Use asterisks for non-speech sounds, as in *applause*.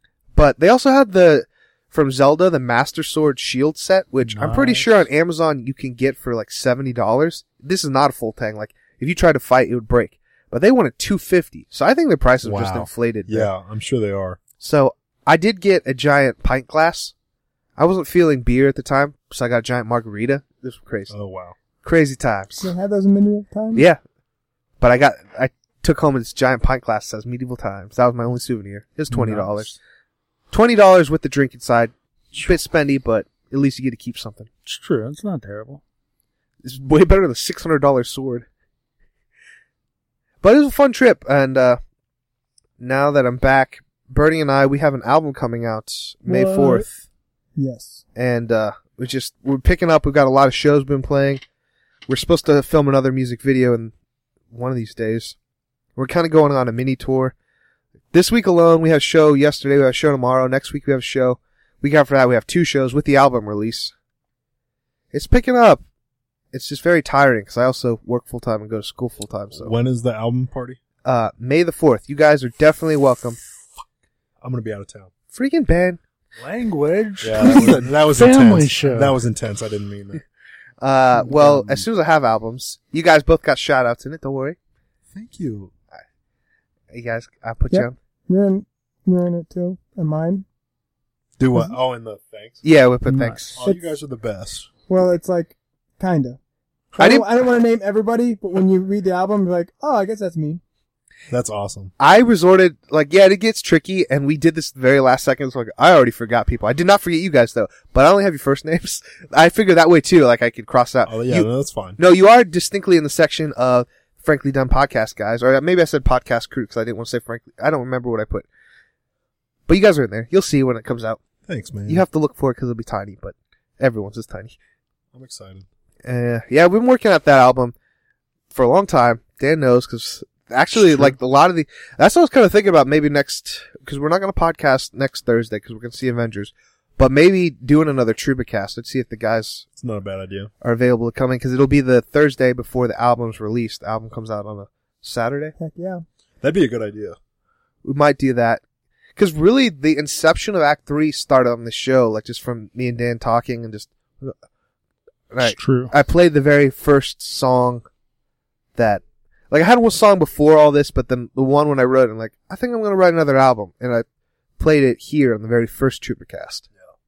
But they also had the from Zelda the Master Sword Shield set, which I'm pretty Nice. sure on Amazon you can get for like seventy dollars. This is not a full tang. Like if you tried to fight, it would break. But they wanted two fifty, so I think the prices were just Wow. inflated. there. Yeah, I'm sure they are. So I did get a giant pint glass. I wasn't feeling beer at the time, so I got a giant margarita. This was crazy, Oh wow. crazy times. They had those in medieval *laughs* times. Yeah, but I got I took home this giant pint glass that says medieval times. That was my only souvenir. It was twenty dollars. Twenty dollars with the drink inside. Bit spendy, but at least you get to keep something. It's true. It's not terrible. It's way better than a six hundred dollar sword. But it was a fun trip, and uh, now that I'm back, Bernie and I we have an album coming out May What? fourth, Yes. and uh, we just we're picking up. We've got a lot of shows been playing. We're supposed to film another music video in one of these days. We're kind of going on a mini tour. This week alone, we have a show yesterday. We have a show tomorrow. Next week, we have a show. Week after that, we have two shows with the album release. It's picking up. It's just very tiring because I also work full time and go to school full time. So, When is the album party? uh, May the 4th, you guys are definitely welcome. I'm gonna be out of town. Freaking Ben. Language. *laughs* Yeah, that was, that was Family intense. show. That was intense. I didn't mean that. Uh, well, Um, as soon as I have albums, you guys both got shout outs in it. Don't worry. Thank you. You guys, I put Yep. you on. You're in. You're in it too. And mine. Do what? Oh, and the thanks. Yeah, we put Nice. thanks. Oh, you guys are the best. Well, it's like kinda. I I, didn't. didn't- I don't want to name everybody, but when you read the album, you're like, oh, I guess that's me. That's awesome. I resorted, like, yeah, it gets tricky, and we did this the very last second. So like, I already forgot people. I did not forget you guys though, but I only have your first *laughs* names. I figured that way too. Like, I could cross out. Oh yeah, You- no, that's fine. no, you are distinctly in the section of frankly done podcast guys, or uh, maybe I said podcast crew because I didn't want to say frankly. I don't remember what I put, but you guys are in there. You'll see when it comes out. Thanks, man. You have to look for it because it'll be tiny, but everyone's is tiny. I'm excited. Uh, yeah, we've been working at that album for a long time. Dan knows because actually, Sure. like a lot of the, that's what I was kind of thinking about. Maybe next, because we're not going to podcast next Thursday because we're going to see Avengers, but maybe doing another Trubacast. Let's see if the guys It's not a bad idea. are available to come in because it'll be the Thursday before the album's released. The album comes out on a Saturday. Heck yeah. That'd be a good idea. We might do that because really the inception of Act Three started on the show, like just from me and Dan talking and just. Right. It's true. I played the very first song that, like, I had one song before all this, but then the one when I wrote, it, I'm like, I think I'm gonna write another album, and I played it here on the very first Troopercast.